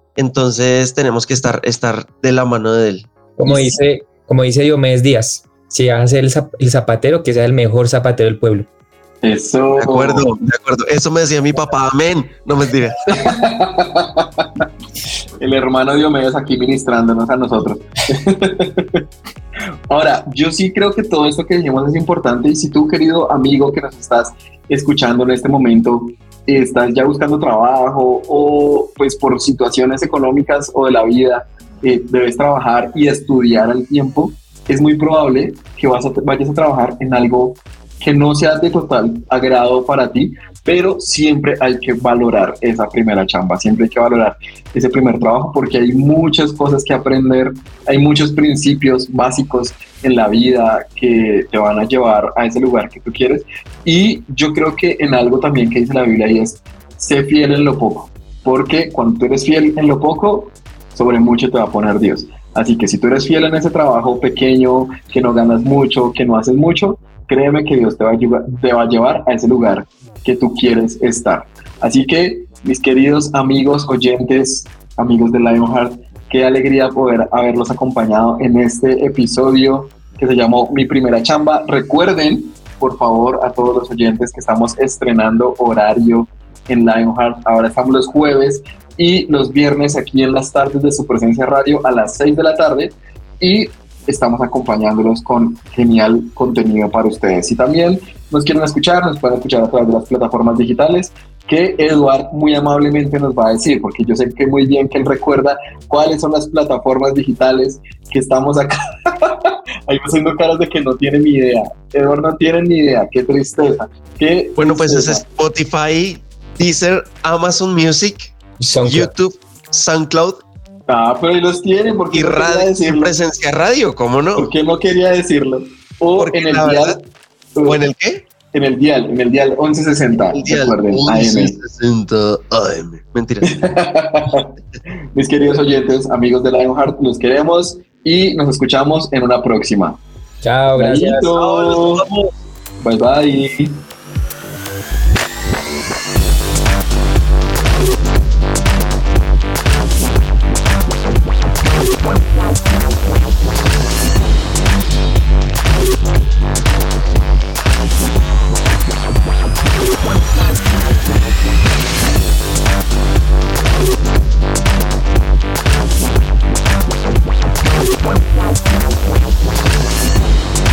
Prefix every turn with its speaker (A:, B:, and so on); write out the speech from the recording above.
A: Entonces, tenemos que estar, estar de la mano de Él.
B: Como dice, como dice Diomedes Díaz, si vas a ser el, zap el zapatero, que sea el mejor zapatero del pueblo.
C: Eso.
A: De acuerdo, de acuerdo. Eso me decía mi papá, amén. No me digas.
C: El hermano Diomedes aquí ministrándonos a nosotros. Ahora, yo sí creo que todo esto que dijimos es importante y si tú, querido amigo que nos estás escuchando en este momento, estás ya buscando trabajo o pues por situaciones económicas o de la vida, eh, debes trabajar y estudiar al tiempo, es muy probable que vas a, vayas a trabajar en algo que no sea de total agrado para ti, pero siempre hay que valorar esa primera chamba, siempre hay que valorar ese primer trabajo porque hay muchas cosas que aprender, hay muchos principios básicos en la vida que te van a llevar a ese lugar que tú quieres y yo creo que en algo también que dice la Biblia y es, sé fiel en lo poco, porque cuando tú eres fiel en lo poco, sobre mucho te va a poner Dios. Así que si tú eres fiel en ese trabajo pequeño, que no ganas mucho, que no haces mucho, créeme que Dios te va, a llevar, a a ese lugar que tú quieres estar. Así que, mis queridos amigos, oyentes, amigos de Lionheart, qué alegría poder haberlos acompañado en este episodio que se llamó Mi Primera Chamba. Recuerden, por favor, a todos los oyentes que estamos estrenando horario en Lionheart. Ahora estamos los jueves y los viernes aquí en las tardes de su presencia radio a las 6 de la tarde. Y estamos acompañándolos con genial contenido para ustedes. Si también nos quieren escuchar, nos pueden escuchar a través de las plataformas digitales que Eduard muy amablemente nos va a decir, porque yo sé que muy bien que él recuerda cuáles son las plataformas digitales que estamos acá. Ahí haciendo caras de que no tiene ni idea. Eduard no tiene ni idea, qué tristeza. Qué
A: bueno, pues
C: tristeza.
A: es Spotify, Deezer, Amazon Music, SoundCloud. YouTube, SoundCloud
C: Ah, pero ahí los tienen porque
A: y no radio, presencia radio, ¿cómo no?
C: Porque no quería decirlo. O
A: porque
C: en el
A: dial.
C: Verdad,
A: ¿O en el qué?
C: En el dial, en el dial 1160.
A: El dial
C: recuerden,
A: 1160 AM. Mentira.
C: Mis queridos oyentes, amigos de Lionheart, los queremos y nos escuchamos en una próxima.
B: Chao, gracias.
C: Bye bye.